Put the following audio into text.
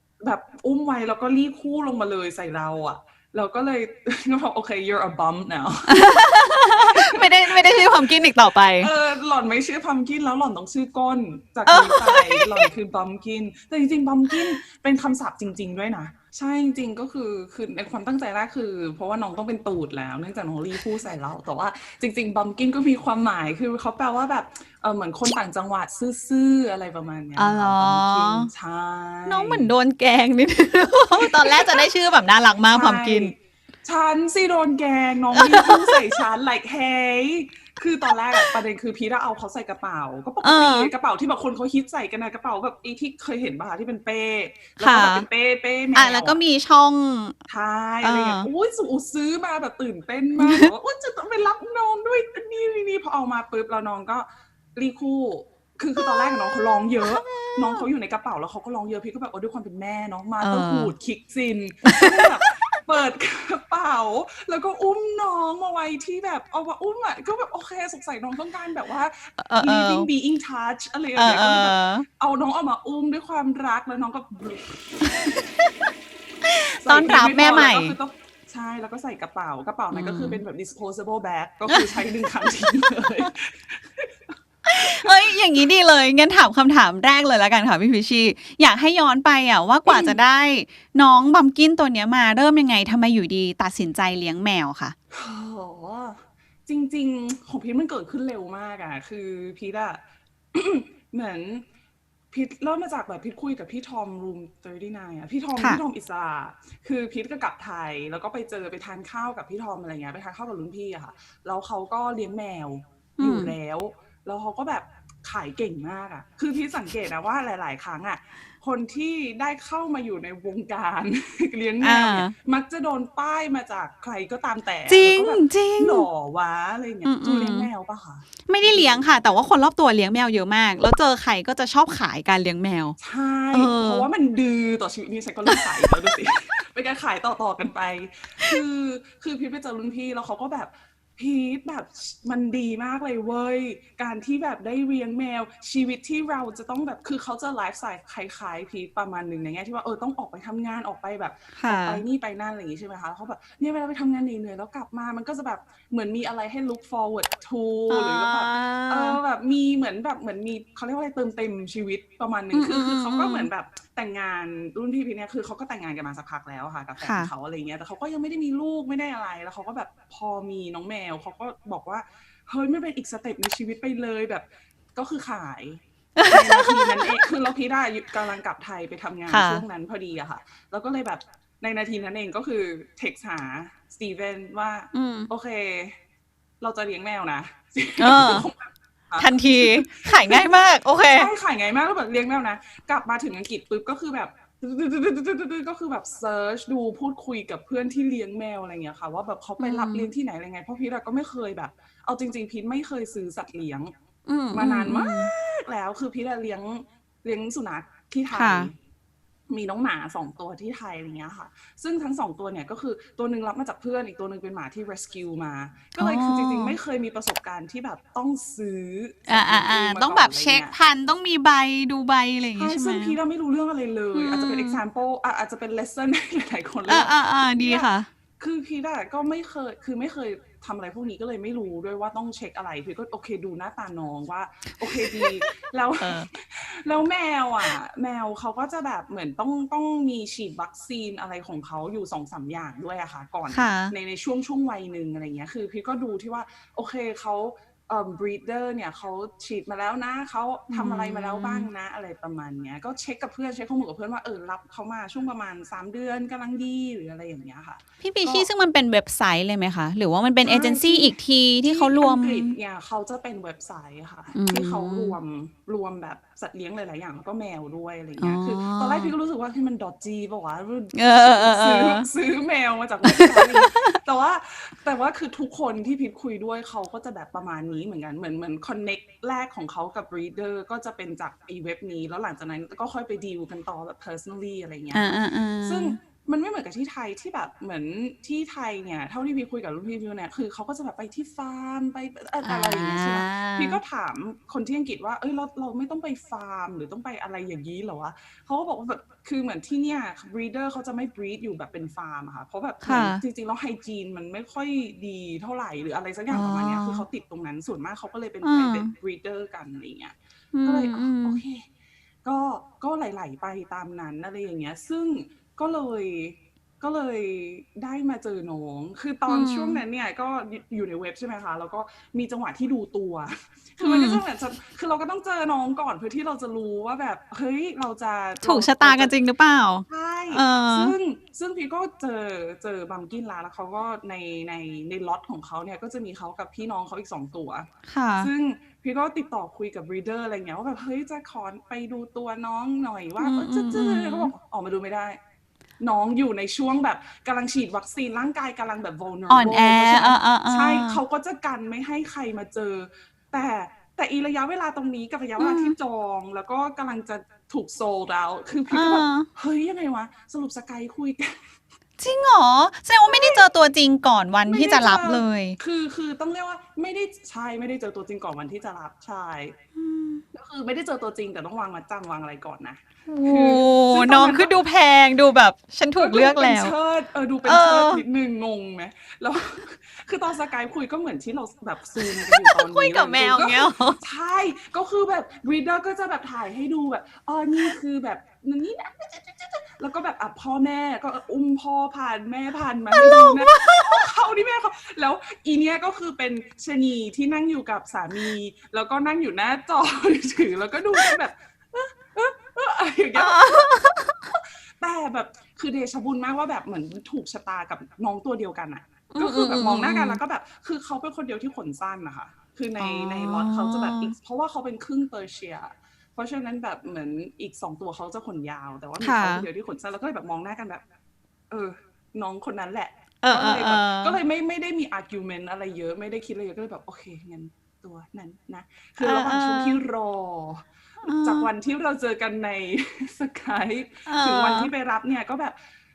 แบบอุ้มไว้แล้วก็รีคู่ลงมาเลยใส่เราอะ เราก็เลยก็บอกโอเค you're a bum now ไม่ได้ไม่ได้ชื่อความกินอีกต่อไป เออหล่อนไม่ชื่อพัมกินแล้วหล่อนต้องชื่อก้น จากนี้ไปหล่อนคือพัมกิน แต่จริงๆพัมกินเป็นคำศัพท์จริง ๆ ด้วยนะ ใช่จริงๆก็คือคือในความตั้งใจแรกคือ เพราะว่าน้องต้องเป็นตูดแล้ว เนื่องจากน้องรีคู่ใส่เรา แต่ว่าจริง ๆบัมกินก็มีความหมายคือเขาแปลว่าแบบ เออเหมือนคนต่างจังหวัดซื่อๆอะไรประมาณเนี้ยอ๋อเหรอบัมกินใช่ น้องเหมือนโดนแกล้งนิดนึง ตอนแรกจะได้ชื่อแบบน่ารักมากความกินใช่ฉันสิโดนแกล้งน้องรีคู่ใส่ฉัน like hey คือตอนแรกอะประเด็นคือพีทอะเอาเขาใส่กระเป๋า ก็ปกเอติอกระเป๋าที่แบบคนเขาฮิตใส่กันนะกระเป๋าแบบไอ้ที่เคยเห็นป่ะคะที่เป็นเป้ แล้วก็แบบค่ะเป็นเป้เป้แมวอะแล้วก็มีช่องใช่อะไรอย่างเงี้ยเอออุ้ยสูซื้อมาแบบตื่นเต้นมากแบบว่าอุ้ยจะต้องไปรับน้องด้วยนี่นี่นี่พอเอามาปุ๊บแล้วน้องก็ รีคู่ คือคือตอนแรกอะน้องเขาร้องเยอะ น้องเขาอยู่ในกระเป๋าแล้วเขาก็ร้องเยอะพี่ก็แบบโอ้ด้วยความเป็นแม่น้องมาต้องเออหูดคิกซินก็แบบเปิดกระเป๋า แล้วก็อุ้มน้องมาไว้ที่แบบเอามาอุ้มอะก็แบบโอเคสงสัยน้องต้องการแบบว่าเออเออ living being touch อะไรอย่างเออเงี้ยเอก็เลยแบบอเอาน้องเอามาอุ้มด้วยความรักแล้วน้องก็ต้อนรับแม่ใหม่ใส่เพลงไพอแล้วก็คือต้องใช่ แล้วก็ใส่กระเป๋ากระเป๋านั้นก็คือเป็นแบบ disposable bag ก็คือใช้หนึ่งครั้งทิ้งเลย เอ้ยอย่างนี้ดีเลยงั้นถามคำถามแรกเลยแล้วกันค่ะพี่พิชชี่อยากให้ย้อนไปอะว่ากว่าจะได้ น้องบัมกินตัวเนี้ยมาเริ่มยังไงทำไมอยู่ดีตัดสินใจเลี้ยงแมวค่ะ โอ้โหจริง ๆ ของพีทมันเกิดขึ้นเร็วมากอะคือพีทอะ เหมือนพีทเริ่มมาจากแบบพีทคุยกับพี่ทอมรูม39อะพี่ทอมค่ะ พี่ทอมอิสระคือพีทก็กลับไทย แล้วก็ไปเจอไปทานข้าวกับพี่ทอมอะไรเงี้ยไปทานข้าวกับรุ่นพี่อะค่ะแล้วเขาก็เลี้ยงแมว อยู่อืมแล้ว แล้วเขาก็แบบขายเก่งมากอะคือพี่สังเกตนะว่าหลาย ๆ ครั้งอะคนที่ได้เข้ามาอยู่ในวงการเลี้ยงแมวเนี่ยอ่ามักจะโดนป้ายมาจากใครก็ตามแต่จริงแล้วก็แบบจริงหล่อวะอะไรเงี้อืยมจูเลี้ยงอืมแมวปะคะไม่ได้เลี้ยงค่ะ แต่ว่าคนรอบตัวเลี้ยงแมวเยอะมาก แล้วเจอใครก็จะชอบขายการเลี้ยงแมวใช่เออเพราะว่ามันดื้อต่อชีวิตนี่ฉันก็เลิกขายแล้วดูสิเป็นการขายต่อ ๆ กันไป คือคือพีทไปเจอรุ่นพี่แล้วเขาก็แบบ พีทแบบมันดีมากเลยเว้ย การที่แบบได้เลี้ยงแมว ชีวิตที่เราจะต้องแบบคือเขาจะไลฟ์สไตล์คล้ายๆพีทประมาณหนึ่งในแง่ที่ว่าเออต้องออกไปทำงานออกไปแบบค่ะไปนี่ไปนั่นอะไรอย่างงี้ใช่ไหมคะแล้วเขาแบบเนี่ยเวลาไปทำงานเหนื่อยๆแล้วกลับมามันก็จะแบบเหมือนมีอะไรให้ look forward to หรือแบบเออแบบมีเหมือนแบบเหมือนมีเขาเรียกว่าอะไรเติมเต็มชีวิตประมาณหนึ่งคือคือเขาก็เหมือนแบบ แต่งงานรุ่นพี่พี่เนี่ยคือเขาก็แต่งงานกันมาสักพักแล้วอะค่ะ กับแฟนค่ะเขาอะไรเงี้ยแต่เขาก็ยังไม่ได้มีลูกไม่ได้อะไร แล้วเขาก็แบบพอมีน้องแมวเขาก็บอกว่าเฮ้ยไม่เป็นอีกสเต็ปในชีวิตไปเลยแบบก็คือขายในนาทีนั้นเองคือเราพีได้กำลังกลับไทยไปทำงานค่ะช่วงนั้นพอดีอะค่ะ แล้วก็เลยแบบในนาทีนั้นเองก็คือเท็กซ์หาสตีเวนว่าอืมโอเค เราจะเลี้ยงแมวนะเออ ทันทีขายง่ายมาก โอเคใช่ขายไงมากแล้วแบบเลี้ยงแมวนะ กลับมาถึงอังกฤษปุ๊บก็คือแบบก็คือแบบเซิร์ชดูพูดคุยกับเพื่อนที่เลี้ยงแมวอะไรเงี้ยค่ะ ว่าแบบเขาไปรับอืมเลี้ยงที่ไหนอะไรไงเพราะพีทอะก็ไม่เคยแบบ เอาจริง ๆ พีทไม่เคยซื้อสัตว์เลี้ยงอืมานานมากแล้วคือพี่อะเลี้ยงเลี้ยงสุนัขที่ไทยค่ะ มีน้องหมาสองตัวที่ไทยอะไรเงี้ยค่ะ ซึ่งทั้งสองตัวเนี่ยก็คือตัวหนึ่งรับมาจากเพื่อนอีกตัวหนึ่งเป็นหมาที่ rescue มา ก็เลยคือจริงๆ ไม่เคยมีประสบการณ์ที่แบบต้องซื้ออ่าอ่าอ่าสัตว์เลี้ยมาต้องแบบก่นเช็คอะไรงี้ยพันธุ์ต้องมีใบดูใบอะไรอย่างใช่งี้ใช่ไหมซึ่งพี่เราไม่รู้เรื่องอะไรเลยอืมอาจจะเป็น example อะอาจจะเป็น lesson ให้หลายๆคนเลยอ่าว่าอ่าอ่าดีค่ะ คือพีดอะก็ไม่เคยคือไม่เคย ทำอะไรพวกนี้ก็เลยไม่รู้ด้วยว่าต้องเช็คอะไรพี่ก็โอเคดูหน้าตาน้องว่า โอเคดีแล้วเออแล้วแมวอะ แมวเขาก็จะแบบเหมือนต้องต้องมีฉีดวัคซีนอะไรของเขาอยู่สองสามอย่างด้วยอะค่ะ ก่อนค่ะในในช่วงช่วงวัยหนึ่งอะไรเงี้ยคือ พี่ก็ดูที่ว่า โอเคเขาเอ่อ บรีดเดอร์เนี่ยเขาฉีดมาแล้วนะเขาทำอะไรมาแล้วบ้างนะ อะไรประมาณเนี้ยก็เช็คกับเพื่อนเช็คข้อมูลกับเพื่อนว่าเออรับเขามาช่วงประมาณสามเดือนกำลังดีหรืออะไรอย่างเงี้ยค่ะ พี่ปีชี่ซึ่งมันเป็นเว็บไซต์เลยไหมคะ หรือว่ามันเป็นใช่เอเจนซี่ที่อีกทีที่เขารวมที่อังกฤษเนี่ยเขาจะเป็นเว็บไซต์ค่ะอืมที่เขารวมรวมแบบสัตว์เลี้ยงหลาย ๆ อย่างแล้วก็แมวด้วยอะไรเงี้ยอ๋อคือตอนแรกพี่ก็รู้สึกว่าที่มันดอจีป่าวะเออเออเออเอซื้ออ ซื้อแมวมาจากเว็บไซต์อะไรเงี้ยแต่ว่าแต่ว่าคือทุกคนที่พิดคุยด้วยเขาก็จะแบบประมาณนี้เหมือนกันเหมือนเหมือนคอนเน็กแรกของเขากับ reader ก็จะเป็นจากไอเว็บนี้ แล้วหลังจากนั้นก็ค่อยไปดีลกันต่อแบบ personally อะไรเงี้ยอ่าอ่าอ่าซึ่ง มันไม่เหมือนกับที่ไทยที่แบบเหมือนที่ไทยเนี่ยเท่าที่พี่คุยกับรุ่นพี่พี่เนี่ยคือเขาก็จะแบบไปที่ฟาร์มไปอะไรอย่างเงี้ยใช่ไหมพี่ก็ถามคนที่อังกฤษว่าเอ้ยเราเราไม่ต้องไปฟาร์ม หรือต้องไปอะไรอย่างนี้เหรอวะเขาก็บอกว่าแบบคือเหมือนที่เนี่ย breeder เขาจะไม่ breed อยู่แบบเป็นฟาร์มอะค่ะเพราะแบบเหมือนค่ะจริงๆแล้วไฮจีนมันไม่ค่อยดีเท่าไหร่หรืออะไรสักอย่างประมาณเนี้ยอ๋อคือเขาติดตรงนั้นส่วนมากเขาก็เลยเป็นอ่า private breeder กันอะไรอย่างเงี้ยอืก็มเลยอ๋ออืมโอเคก็ก็ไหลๆไปตามนั้นอะไรอย่างเงี้ย ซึ่ง ก็เลยก็เลยได้มาเจอน้อง คือตอนอืม ช่วงนั้นเนี่ยก็อยู่ในเว็บใช่ไหมคะ แล้วก็มีจังหวะที่ดูตัว คือมันก็จะเหมือนจะคือเราก็ต้องเจอน้องก่อนเพื่อที่เราจะรู้ว่าแบบ เฮ้ย เราจะถูกชะตากันจริงหรือเปล่า ใช่ เออ ซึ่งซึ่งพี่ก็เจอเจอบัมกินลาแล้วเขาก็ในในในล็อตของเขาเนี่ยก็จะมีเขากับพี่น้องเขาอีกสองตัว ค่ะ ซึ่งพี่ก็ติดต่อคุยกับ reader อะไรเงี้ยว่าแบบเฮ้ยจะขอไปดูตัวน้องหน่อยว่าอืมเออจะจะอืมเขาบอกออกมาดูไม่ได้ น้องอยู่ในช่วงแบบกำลังฉีดวัคซีนร่างกายกำลังแบบ vulnerable อ่อนแอเพราะฉะเอนั้นอเออเออใช่เขาก็จะกันไม่ให้ใครมาเจอ แต่แต่อีระยะเวลาตรงนี้กับระยะเวลาอืมที่จอง แล้วก็กำลังจะถูกโซลดาวคือพี่ก็แบบอ่าเฮ้ยยังไงวะ สรุปสกายคุยกันจริงเหรอแสดงว่าไม่ได้เจอตัวจริงก่อนวันที่จะรับเลย คือคือต้องเรียกว่าไม่ได้ใช่ไม่ได้เจอตัวจริงก่อนวันที่จะรับใช่อืม ก็คือไม่ได้เจอตัวจริงแต่ต้องวางมาจำวางอะไรก่อนนะ โอ้คือซึ่งตอนนั้น น้องคือดูแพงดูแบบ ฉันถูกเลือกแล้ว ดูเป็นเชิดเออดูเป็นเออเชิดนิดนึงงงไหมแล้ว คือตอนสกายคุยก็เหมือนที่เราแบบซูมกันอยู่ตอนนี้คุยกับแมวก็เงี้ยเหรอ ใช่ ก็คือแบบ reader ก็จะแบบถ่ายให้ดูแบบอ๋อนี่คือแบบ นี่นะแล้วก็แบบอะพ่อแม่ก็อุ้มพ่อผ่านแม่ผ่านมาให้ดูนะเขานี่แม่เขาแล้วอีเนี้ยก็คือเป็นชะนีที่นั่งอยู่กับสามี แล้วก็นั่งอยู่หน้าจอถือแล้วก็ดูกันแบบเอ๊ะเอ๊ะเอ๊ะอะไรอย่างเงี้ยแต่แบบคือเดชะบุญมากว่าแบบเหมือนถูกชะตากับน้องตัวเดียวกันอะอืมก็คือแบบมองหน้ากันอืมแล้วก็แบบ คือเขาเป็นคนเดียวที่ขนสั้นนะคะคือในอ๋อในล็อตเขาจะแบบอีกเพราะว่าเขาเป็นครึ่งเปอร์เซีย เพราะฉะนั้นแบบเหมือนอีกสองตัวเขาจะขนยาว แต่ว่ามีค่ะเขาเดียวที่ขนสั้นแล้วก็เลยแบบมองหน้ากันแบบ เออ น้องคนนั้นแหละเออก็เลยเออแบบเออก็เลยไม่ไม่ได้มี argument อะไรเยอะไม่ได้คิดอะไรเยอะก็เลยแบบโอเคงั้นตัวนั้นนะคือระหว่างช่วงที่รอ จากวันที่เราเจอกันในสกายเออถึงวันที่ไปรับเนี่ยก็แบบ